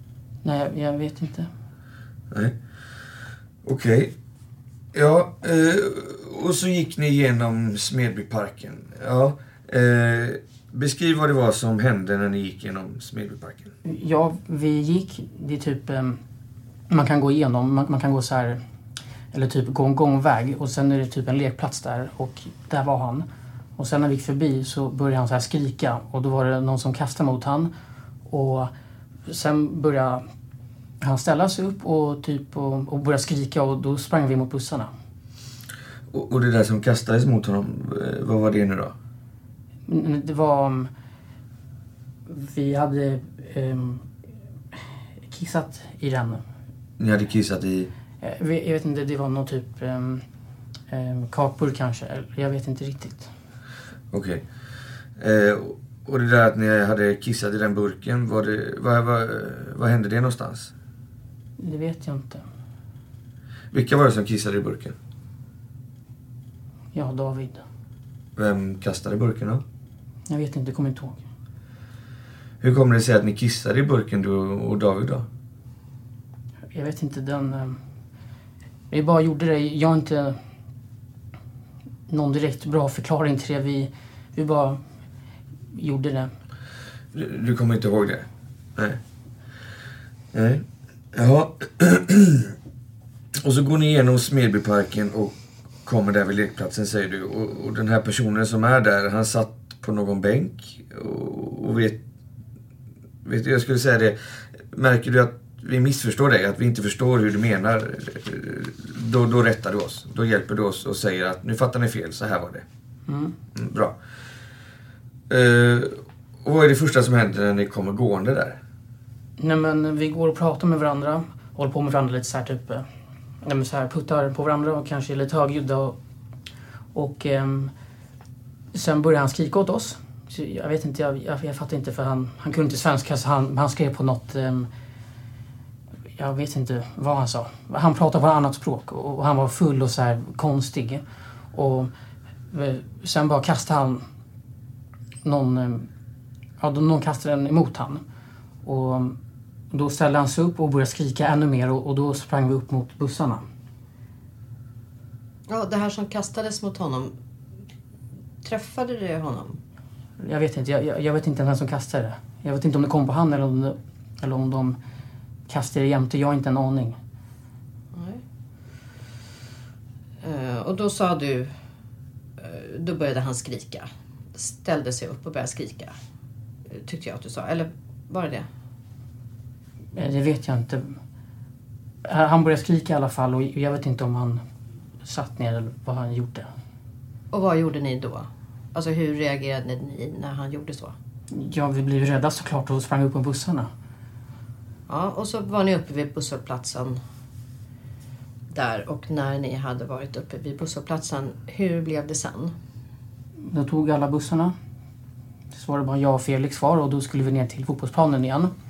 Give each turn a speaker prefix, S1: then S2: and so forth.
S1: Nej, jag, vet inte.
S2: Nej. Okej. Ja, eh, och så gick ni igenom Smedbyparken. Ja. Eh, beskriv vad det var som hände när ni gick genom Smedbyparken.
S1: Ja, vi gick. Det är typ... Eh, man kan gå igenom, man, man kan gå så här... Eller typ gå en gångväg och sen är det typ en lekplats där och där var han. Och sen när vi gick förbi så började han så här skrika och då var det någon som kastade mot han. Och sen började han ställa sig upp och, typ, och, och började skrika och då sprang vi mot bussarna.
S2: Och, och det där som kastades mot honom, eh, vad var det nu då?
S1: Det var... Vi hade um, kissat i den.
S2: Ni hade kissat i...
S1: Eh, Jag vet inte, det var någon typ um, um, kakburk kanske. Jag vet inte riktigt.
S2: Okej. Eh, och det där att ni hade kissat i den burken, var det, vad, vad, vad hände det någonstans?
S1: Det vet jag inte.
S2: Vilka var det som kissade i burken?
S1: Ja, David.
S2: Vem kastade burken då?
S1: Jag vet inte, kommer inte ihåg.
S2: Hur kommer det sig att ni kissade i burken du och David då?
S1: Jag vet inte, den... um, Vi bara gjorde det. Jag har inte någon direkt bra förklaring till det. Vi, vi bara gjorde det.
S2: Du, du kommer inte ihåg det? Nej. Nej. Jaha. och så går ni igenom Smedbyparken och kommer där vid lekplatsen säger du. Och, och den här personen som är där, han satt på någon bänk och, och vet... Vet jag skulle säga det. Märker du att vi missförstår dig, att vi inte förstår hur du menar, då, då rättar du oss. Då hjälper du oss och säger att nu fattar ni fel, så här var det.
S1: Mm.
S2: Mm, bra. Eh, och vad är det första som händer när ni kommer gående där?
S1: Nej men vi går och pratar med varandra. Håller på med varandra lite så här typ... eh, Nej men så här puttar på varandra och kanske är lite högljudda. Och, och ehm, sen började han skrika åt oss. Så jag vet inte, jag, jag, jag fattar inte för han, han kunde inte svenska så han, han skrev på något... Um, jag vet inte vad han sa. Han pratade på ett annat språk och, och han var full och så här konstig. Och eh, sen bara kastade han någon... Ehm, ja, någon kastade den emot han. Och ehm, då ställde han sig upp och började skrika ännu mer och, och då sprang vi upp mot bussarna.
S3: Ja, det här som kastades mot honom. Träffade du honom?
S1: Jag vet inte, jag, jag, jag vet inte vem som kastade det. Jag vet inte om det kom på han eller om, det, eller om de kastade det jämte. Jag har inte en aning.
S3: Nej. Eh, och då sa du... eh, då började han skrika. Ställde sig upp och började skrika. Tyckte jag att du sa. Eller var det det?
S1: Eh, Det vet jag inte. Han började skrika i alla fall och jag vet inte om han satt ner eller vad han gjorde.
S3: Och vad gjorde ni då? Alltså hur reagerade ni när han gjorde så?
S1: Ja, vi blev rädda såklart och sprang upp på bussarna.
S3: Ja, och så var ni uppe vid busshållplatsen där och när ni hade varit uppe vid busshållplatsen, hur blev det sen?
S1: Då tog alla bussarna. Så var det bara jag och Felix kvar och då skulle vi ner till fotbollsplanen igen.